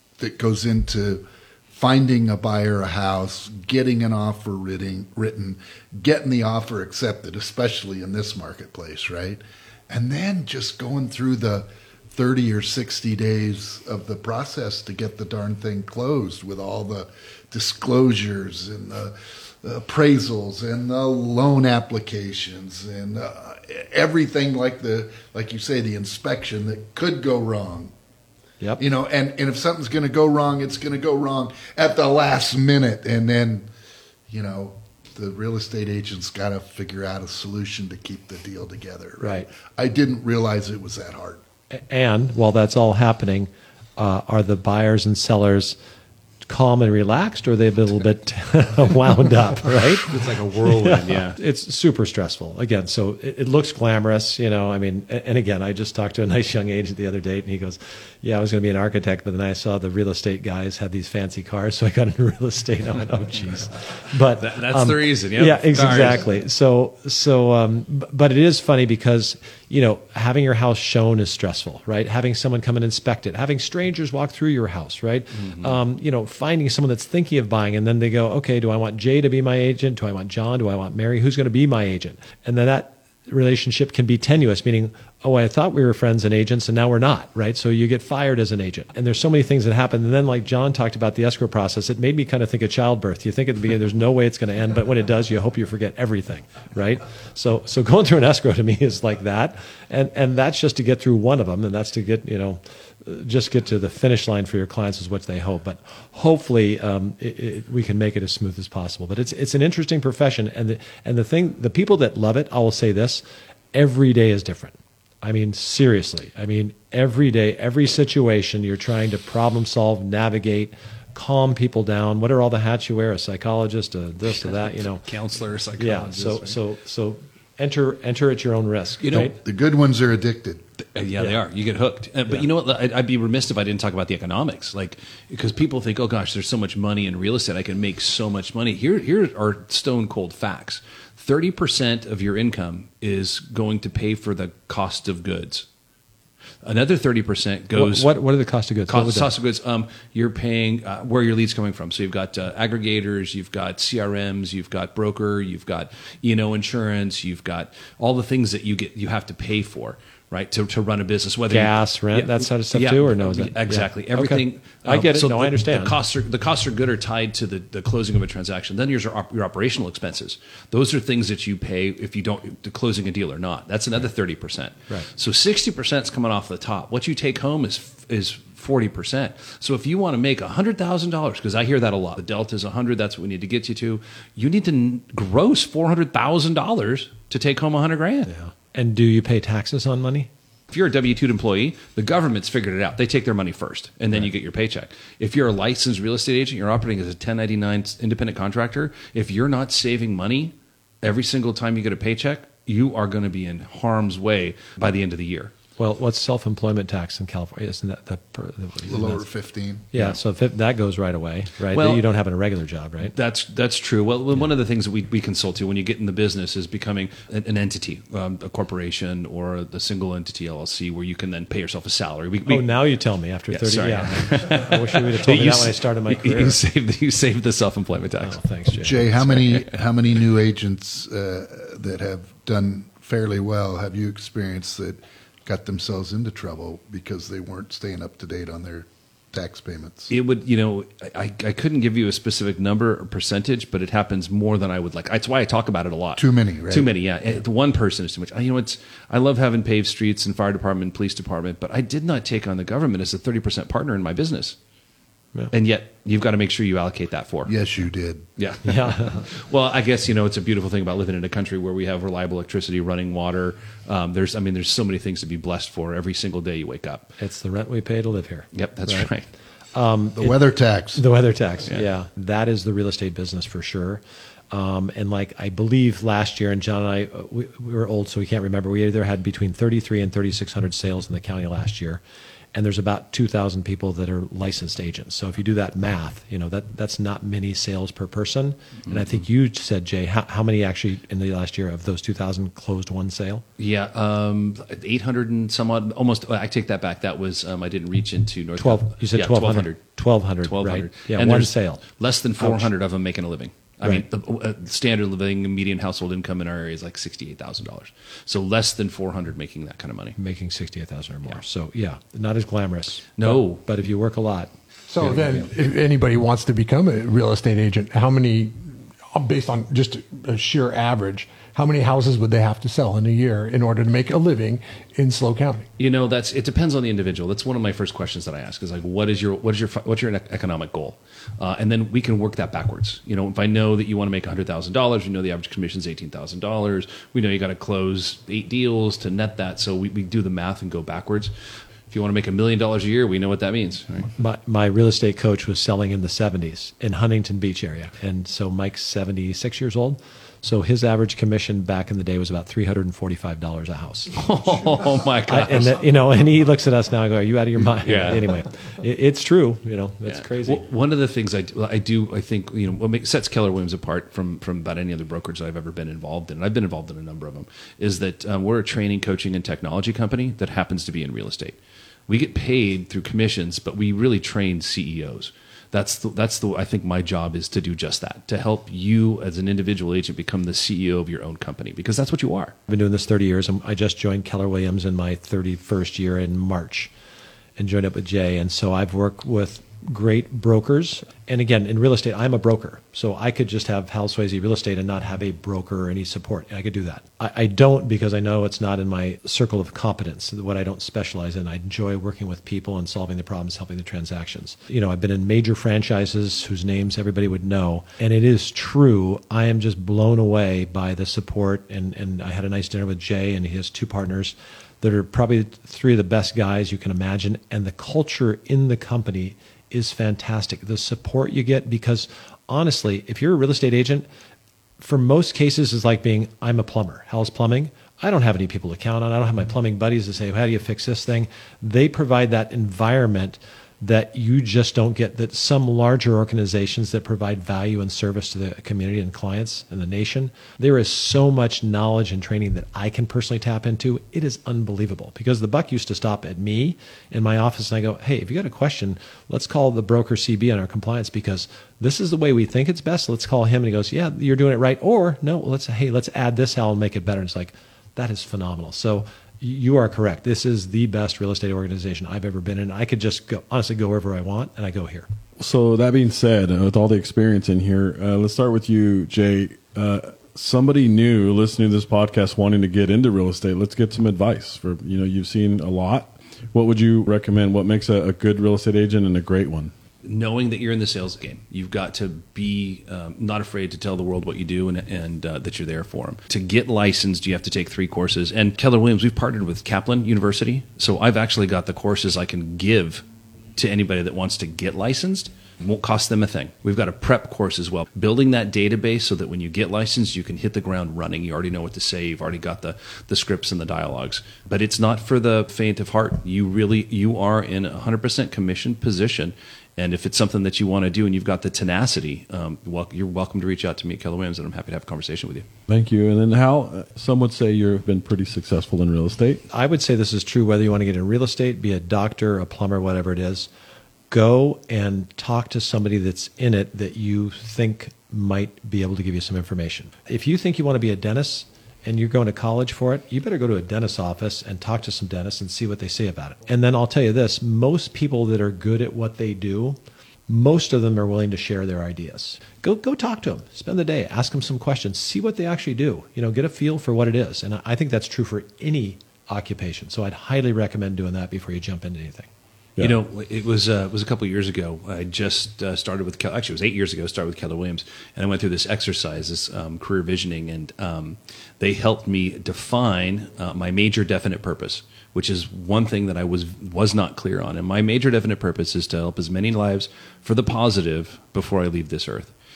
that goes into finding a buyer a house getting an offer written written getting the offer accepted especially in this marketplace right? And then just going through the 30 or 60 days of the process to get the darn thing closed with all the disclosures and the appraisals and the loan applications and uh, everything like the like you say the inspection that could go wrong Yep. you know and and if something's going to go wrong it's going to go wrong at the last minute and then you know the real estate agent's got to figure out a solution to keep the deal together Right. i didn't realize it was that hard And while that's all happening, uh, are the buyers and sellers calm and relaxed, or are they a little bit wound up? Right. It's like a whirlwind, yeah. It's super stressful. Again, so it, it looks glamorous, you know. I mean, and again, I just talked to a nice young agent the other day, and he goes, "Yeah, I was going to be an architect, but then I saw the real estate guys had these fancy cars, so I got into real estate." And I went, "Oh, jeez." But That- that's the reason. Yeah, Cars. exactly. So, so, um, but it is funny because you know having your house shown is stressful, right? Having someone come and inspect it, having strangers walk through your house, right? Um, you know, finding someone that's thinking of buying, and then they go, okay, do I want Jay to be my agent? Do I want John? Do I want Mary? Who's going to be my agent? And then that relationship can be tenuous, meaning, oh, I thought we were friends and agents, and now we're not, right? So you get fired as an agent. And there's so many things that happen. And then, like John talked about the escrow process, it made me kind of think of childbirth. You think at the beginning, there's no way it's going to end, but when it does, you hope you forget everything, right? So, so going through an escrow to me is like that. And, and that's just to get through one of them, and that's to get, you know, just get to the finish line for your clients is what they hope. But hopefully, um, it, it, we can make it as smooth as possible. But it's it's an interesting profession, and the and the thing, the people that love it, I will say this: every day is different. I mean, seriously. I mean, every day, every situation, you're trying to problem solve, navigate, calm people down. What are all the hats you wear? A psychologist, a this, a that. You know, counselor, psychologist. yeah. So right? so so enter enter at your own risk. You know, right? The good ones are addicted. Uh, Yeah, they are. You get hooked. Uh, but Yeah. you know what? I'd, I'd be remiss if I didn't talk about the economics. Like, because people think, oh gosh, there's so much money in real estate. I can make so much money. Here, here are stone cold facts. 30% of your income is going to pay for the cost of goods. Another 30% goes. what, what what are the cost of goods? Cost, cost of goods. Um, you're paying uh, where your leads coming from. So you've got uh, aggregators, you've got CRMs, you've got broker, you've got you know insurance, you've got all the things that you get you have to pay for. Right to, to run a business, whether Gas, rent, that sort of stuff too, or no, that- exactly yeah. everything. Okay. I um, get it. so No, I understand. The costs are the costs are good are tied to the, the closing of a transaction. Then yours are op- your operational expenses. Those are things that you pay if you don't the closing a deal or not. That's another thirty percent. Right. So sixty percent is coming off the top. What you take home is is forty percent. So if you want to make hundred thousand dollars, because I hear that a lot, the delta is hundred. That's what we need to get you to. You need to gross four hundred thousand dollars to take home hundred grand. Yeah. And do you pay taxes on money? If you're a W two employee, the government's figured it out. They take their money first, and then you get your paycheck. If you're a licensed real estate agent, you're operating as a 1099 independent contractor. If you're not saving money every single time you get a paycheck, you are going to be in harm's way by the end of the year. Well, what's self-employment tax in California? Isn't that the, per, the A little over 15. Yeah, so if it, that goes right away, right? Well- you don't have a regular job, right? That's that's true. Well, one of the things that we, we consult to when you get in the business is becoming an, an entity, um, a corporation or a, single entity LLC, where you can then pay yourself a salary. We, we, oh, now you tell me after Yeah, thirty. sorry. Yeah, I wish you would have told me you that when I s- started my you- career. You saved you saved the self employment tax. oh, thanks, Jay. Jay, how many how many new agents uh, that have done fairly well have you experienced that got themselves into trouble because they weren't staying up to date on their tax payments? It would, you know, I, I couldn't give you a specific number or percentage, but it happens more than I would like. That's why I talk about it a lot. Too many, right? Too many, yeah. Eh, The one person is too much. I- You know, it's I love having paved streets and fire department, police department, but I did not take on the government as a thirty percent partner in my business, Yeah. and yet you've got to make sure you allocate that for. Yes, you did. Yeah. Yeah. well, I guess you know it's a beautiful thing about living in a country where we have reliable electricity, running water. Um, there's, I mean, there's so many things to be blessed for every single day you wake up. it's the rent we pay to live here. Yep, that's Right. right. The weather tax. The weather tax, yeah. Yeah. that is the real estate business for sure. Um, and like I believe last year, and John and I, uh, we, we were old, so we can't remember. We either had between 33 and 3,600 sales in the county last year, and there's about 2,000 people that are licensed agents. So if you do that math, you know that that's not many sales per person. And I think you said, Jay, how, how many actually in the last year of those 2,000 closed one sale? Yeah, um, 800 and some odd, almost, I take that back. That was, um, I didn't reach into North 12. You said yeah, 1,200. 1,200, 1,200. right? Yeah, And one sale. Less than 400 of them making a living. I Right. mean, the uh, standard living median household income in our area is like $68,000. So less than 400 making that kind of money. Making 68,000 or more. So yeah, not as glamorous. No. But, but if you work a lot, So then, if anybody wants to become a real estate agent, how many, based on just a sheer average, how many houses would they have to sell in a year in order to make a living in SLO County? You know, that's it depends on the individual. That's one of my first questions that I ask is like, what is your what is your what's your economic goal, uh, and then we can work that backwards. You know, if I know that you want to make hundred thousand dollars, we know the average commission is eighteen thousand dollars. We know you got to close eight deals to net that, so we, we do the math and go backwards. If you want to make a million dollars a year, we know what that means. Right? my, my real estate coach was selling in the 70s in Huntington Beach area. And so Mike's 76 years old. So his average commission back in the day was about $345 a house. Oh my god! and that, you know, and he looks at us now and go, "Are you out of your mind?" Yeah. Anyway, it, it's true. You know, it's Yeah. crazy. Well, one of the things I do, I do, I think, you know, what makes, sets Keller Williams apart from from about any other brokerage that I've ever been involved in, and I've been involved in a number of them, is that um, we're a training, coaching, and technology company that happens to be in real estate. We get paid through commissions, but we really train CEOs. That's the, that's the I think my job is to do just that to help you as an individual agent become the CEO of your own company because that's what you are. I've been doing this 30 years. I just joined Keller Williams in my 31st year in March and joined up with Jay. And so I've worked with great brokers. And again, in real estate, I'm a broker. So I could just have Hal Sweasey Real Estate and not have a broker or any support. I could do that. I, I, don't because I know it's not in my circle of competence, what I don't specialize in. I enjoy working with people and solving the problems, helping the transactions. You know, I've been in major franchises whose names everybody would know. And it is true. I am just blown away by the support. And, and I had a nice dinner with Jay and his two partners that are probably three of the best guys you can imagine. And the culture in the company is fantastic. The support you get, because honestly, if you're a real estate agent, for most cases, it's like being I'm a plumber. Hal's Plumbing. I don't have any people to count on. I don't have my mm-hmm. plumbing buddies to say, How do you fix this thing? They provide that environment that you just don't get that some larger organizations that provide value and service to the community and clients and the nation there is so much knowledge and training that i can personally tap into. It is unbelievable. Because the buck used to stop at me in my office and i go hey if you got a question let's call the broker cb on our compliance because this is the way we think it's best. Let's call him and he goes yeah you're doing it right. Or no let's hey let's add this Hal and make it better. And it's like that is phenomenal. So you are correct. This is the best real estate organization I've ever been in. I could just go, honestly go wherever I want, and I go here. So that being said, uh, with all the experience in here, uh, let's start with you, Jay. Uh, somebody new listening to this podcast wanting to get into real estate. Let's get some advice. For you know, you've seen a lot. What would you recommend? What makes a, a good real estate agent and a great one? Knowing that you're in the sales game. You've got to be um, not afraid to tell the world what you do and, and uh, that you're there for them. To get licensed, you have to take three courses. And Keller Williams, we've partnered with Kaplan University. So I've actually got the courses I can give to anybody that wants to get licensed. Won't cost them a thing. We've got a prep course as well. Building that database so that when you get licensed, you can hit the ground running. You already know what to say. You've already got the, the scripts and the dialogues. But it's not for the faint of heart. You really you are in a 100% commission position and if it's something that you want to do and you've got the tenacity, um, well, you're welcome to reach out to me at Keller Williams, and I'm happy to have a conversation with you. Thank you. And then, Hal, uh, some would say you've been pretty successful in real estate. I would say this is true whether you want to get in real estate, be a doctor, a plumber, whatever it is. Go and talk to somebody that's in it that you think might be able to give you some information. If you think you want to be a dentist, and you're going to college for it, you better go to a dentist's office and talk to some dentists and see what they say about it. And then I'll tell you this most people that are good at what they do, most of them are willing to share their ideas. Go, go talk to them, spend the day, ask them some questions, see what they actually do, you know, get a feel for what it is. And I think that's true for any occupation. So I'd highly recommend doing that before you jump into anything. Yeah. You know, it was uh, it was a couple years ago. I just uh, started with actually it was eight years ago. I started with Keller Williams, and I went through this exercise, this um, career visioning, and um, they helped me define uh, my major definite purpose, which is one thing that I was was not clear on. And my major definite purpose is to help as many lives for the positive before I leave this earth.